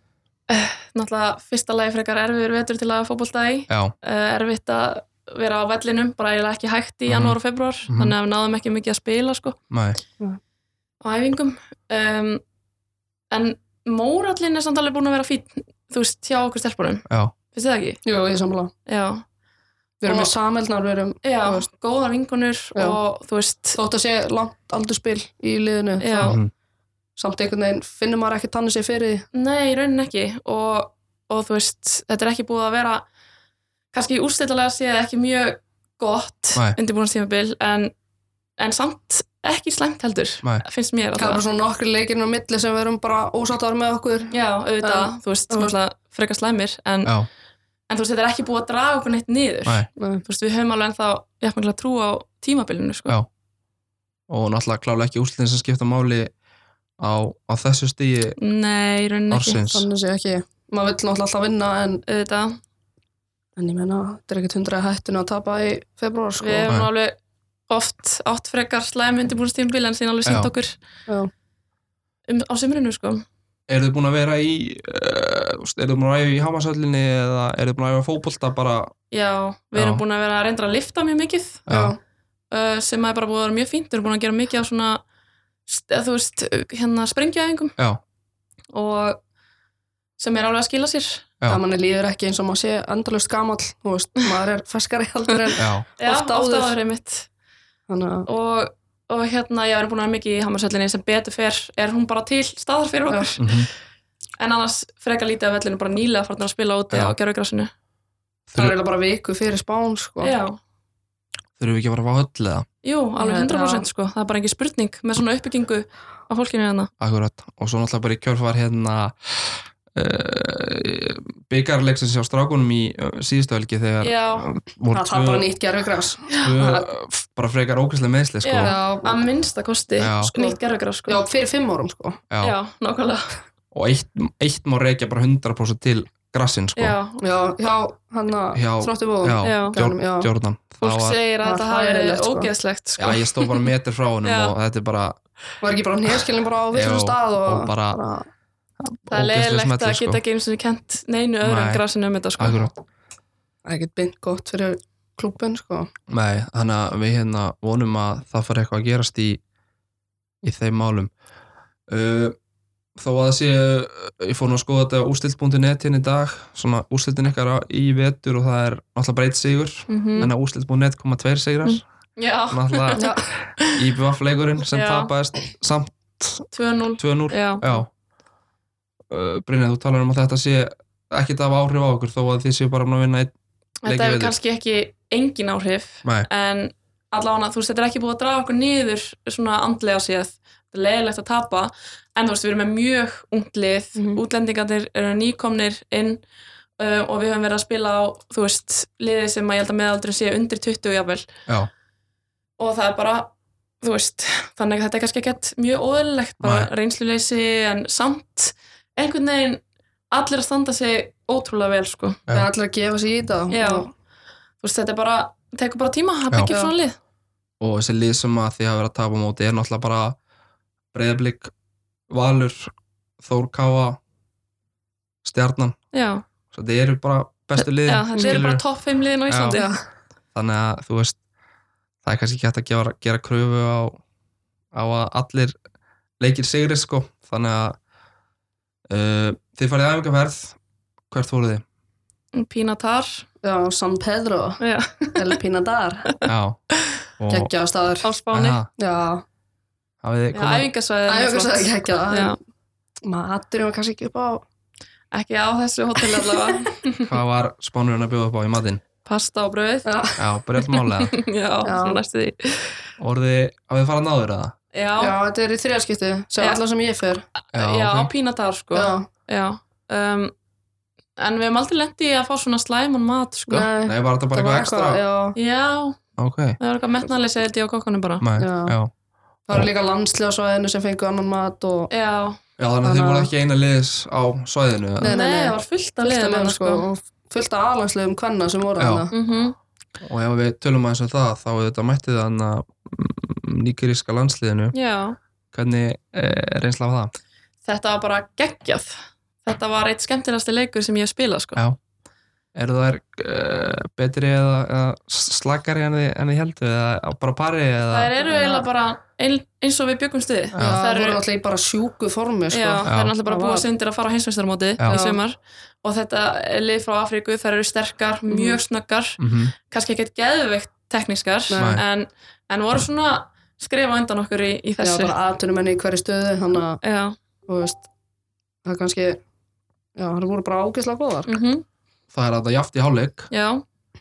náttúrulega fyrsta lagi frekar erfiður vetur til að fótbolta í Já, uh, erfitt að vera á vellinum bara eiginlega ekki hægt í Mhm. janúar og februar Mhm. þannig að við náðum ekki mikið að spila sko, næ, á æfingum um, en mórallin er samt alveg búin að vera fín þú veist, hjá okkur stelpunum, já, finnst þið það ekki? Jú, ég samla. Já, Við erum Og- með sameldnar, við erum, já Þú veist. góðar vingunur Já. og þú veist þótt að sé langt aldurspil í liðinu. Já. þá mhm, Samt einhvern veginn finnum maður ekki tannu sér fyrir því. Nei, í raunin ekki og, og þú veist, þetta er ekki búið að vera kannski úrstættalega séð ekki mjög gott Nei. undirbúinast tímabil en, en samt ekki slæmt heldur Nei. finnst Það mér er bara alltaf svona nokkri leikirinn á milli sem við erum bara ósáttar með okkur. Já, auðvitað, En- þú veist, þú veist- náttúrulega frekar slæmir en, já, en þú veist, þetta er ekki búið að draga okkur neitt niður næ. Nei. þú veist, við höfum alveg ennþá jafnmengla trú á tímabilinu sko. Já. og náttúrulega klálega ekki úsliðin sem skipta máli á, á þessu stíi Nei, í raunin ekki ársins Þannig sé ekki, maður vill náttúrulega alltaf vinna en, auðvitað, en ég menna, þetta er ekkert hundrað hættinu að tapa í februar sko. við hefum Nei. alveg oft átt frekar slæm undirbúinast tímabil en síðan alveg Já. sínt okkur Já. um, á sumrinu sko. eru þið búin að vera í uh, eru þið búin að æfa í hamasöllinni eða eru þið búin að æfa fótbolta bara Já, við Já. erum búin að vera að reynda að lifta mjög mikið Já, uh, sem er bara búin að vera mjög fínt, við erum búin að gera mikið af svona st- eða þú veist, hérna sprengjaæfingum já, og sem er alveg að skila sér Já. það manni líður ekki eins og maður sé endalust gamall, þú veist, maður er ferskari heldur en já, Já, Oft oft áður. áður einmitt þannig að og, og hérna, já, við erum búin að vera mikið í hamarsöllinni sem betur fer, er hún bara til staðar fyrir okkur, mhm en annars frekar lítið af vellinu bara nýlega farnar að spila úti Já. á gerðugrassinu það er eiginlega bara viku fyrir spán sko. Já, þurfum við ekki að fara á höll eða jú, alveg Já. 100% sko, það er bara engin spurning með svona uppbyggingu á fólkinu hérna akkurat, og svo náttúrulega bara í kjölfar hérna uh, byggarleiksins hjá strákunum í eh, síðustu helgi þegar Já, voru það tapar tvö, nýtt gerfigræs. tvö f- bara frekar ókvæslega meðsli sko. Já. Já, að minnsta kosti Já. sko, nýtt gerðugrass sko já, fyrir fimm árum sko. Já. Sko. Já, nákvæmlega. og eitt, eitt má reykja bara 100% til grassin sko. Já, Já, já, hann að Já, þróttum og já, Já. Jor- Já. Jordan Það fólk var- segir að það þetta var hafi verið hræðilegt, sko. ógeðslegt Já, sko. ég stóð bara metr frá honum Já. og þetta er bara var ekki bara nýðskilin bara á vissum Já, stað og, og bara- Það er ógeðsleg leiðilegt smellur, að geta ekki eins og kent neinu öðru sko. Nei. en grasinu um þetta sko. Akkurat. það er ekkert beint gott fyrir klubben sko. Nei, þannig að við hérna vonum að það fari eitthvað að gerast í í þeim málum uh, Þó að það sé uh, ég fór nú að skoða þetta á ústilt.net hérna í dag, svona ústiltin ykkar á- í vetur og það er náttúrulega breytt sigur Mhm. en að ústilt.net koma tveir sigrar Mm. Já, náttúrulega Já. IBF leikurinn sem Já. tapaðist samt 2-0 2-0 Já, Já uh, Brynja, þú talar um að þetta sé ekkert af áhrif á okkur þó að þið séu bara búin að vinna einn Leikir þetta hefur við þig. kannski ekki engin áhrif Nei, en allavega þú veist, þetta er ekki búið að draga okkur niður svona andlega séð þetta er leiðilegt að tapa en þú veist, við erum með mjög unglið mm Mhm. útlendingarnir eru nýkomnir inn uh, og við höfum verið að spila á þú veist, liðið sem að ég held að meðaldurinn sé undir 20 jáfnvel já, og það er bara þú veist, þannig að þetta er kannski ekkert mjög óðurlegt, bara Nei. reynsluleysi en samt einhvern veginn allir að standa sig ótrúlega vel sko. Já. það er allir að gefa sér í þetta Já. og- þú veist, þetta er bara tekur bara tíma að Já. byggja upp Já. svona lið og þessi lið sem að þið hafa verið að tapa á móti er náttúrulega bara breyðablík, valur Þór Káa stjarnan, já, svo þetta eru bara bestu liðin, já þetta er skilurðu. bara topp 5 liðin á Íslandi Já. þannig að þú veist það er kannski ekki hægt að gera, gera kröfu á, á að allir leikir sigri sko, þannig að uh, þið farið aðeinkaferð hvert voruð þið? pína þar já, San Pedro, já, El Pinadar Já, og geggja staður á Spáni Aha, já, hafið þið já, komið æfingasvæði æfingarsvæði geggja maturinn var kannski ekki upp á ekki á þessu hótel allavega hvað var spánurinn að bjóða upp á í matinn pasta og brauð já, já, bara rétt málega já, já. Já. næstu því orðið að við fara náður að það já, Já, þetta er í þriðarskipti, sem Já. allar sem ég fer. já, ok. pína þar sko Já, Já, um, en við hefum aldrei lendið í að fá svona slæman mat sko. nei, Nei, var þetta bara það eitthvað var ekstra? já, Já, Ok, það var eitthvað metnaðlega segið á kokkanum bara Nei, Já. já. það var líka landslið á svæðinu sem fengu annan mat og Já, Já, þannig að þið Þannig að- voru ekki eina liðis á svæðinu eða? Nei, nei, það var fullt af fullt af liðum liðum, hérna, sko, og fullt af aðlagslegum kvenna sem voru Já. hana. Mhm. og ef við tölum aðeins um það þá þetta mætti það hann að nýgeríska landsliðinu Já, hvernig eh, reynsla af það? þetta var bara geggjað Þetta var eitt skemmtilegasti leikur sem ég hef spilað sko. Já. Eru þær eh, betri eða, eða slakari en þið, en þið heldur eða bara pari eða Það eru eiginlega bara ein, eins og við byggum stuði Já. Já, það Þær voru eru- náttúrulega í bara sjúku formi, sko. Já, það er náttúrulega bara Það búið var- sindir að fara á heimsveistarmóti Já. í sumar og þetta er lið frá Afríku, þær eru sterkar, Mhm. mjög snöggar Mhm. kannski ekkert geðveikt teknískar Nei. en, en voru svona skrifa undan okkur í, í Já, þessu bara atvinnumenni í hverju stöðu, þannig að, Já, þú veist, það er kannski, já, það voru bara ágæslega góðar. mhm, Það er þetta jaft í hálfleik já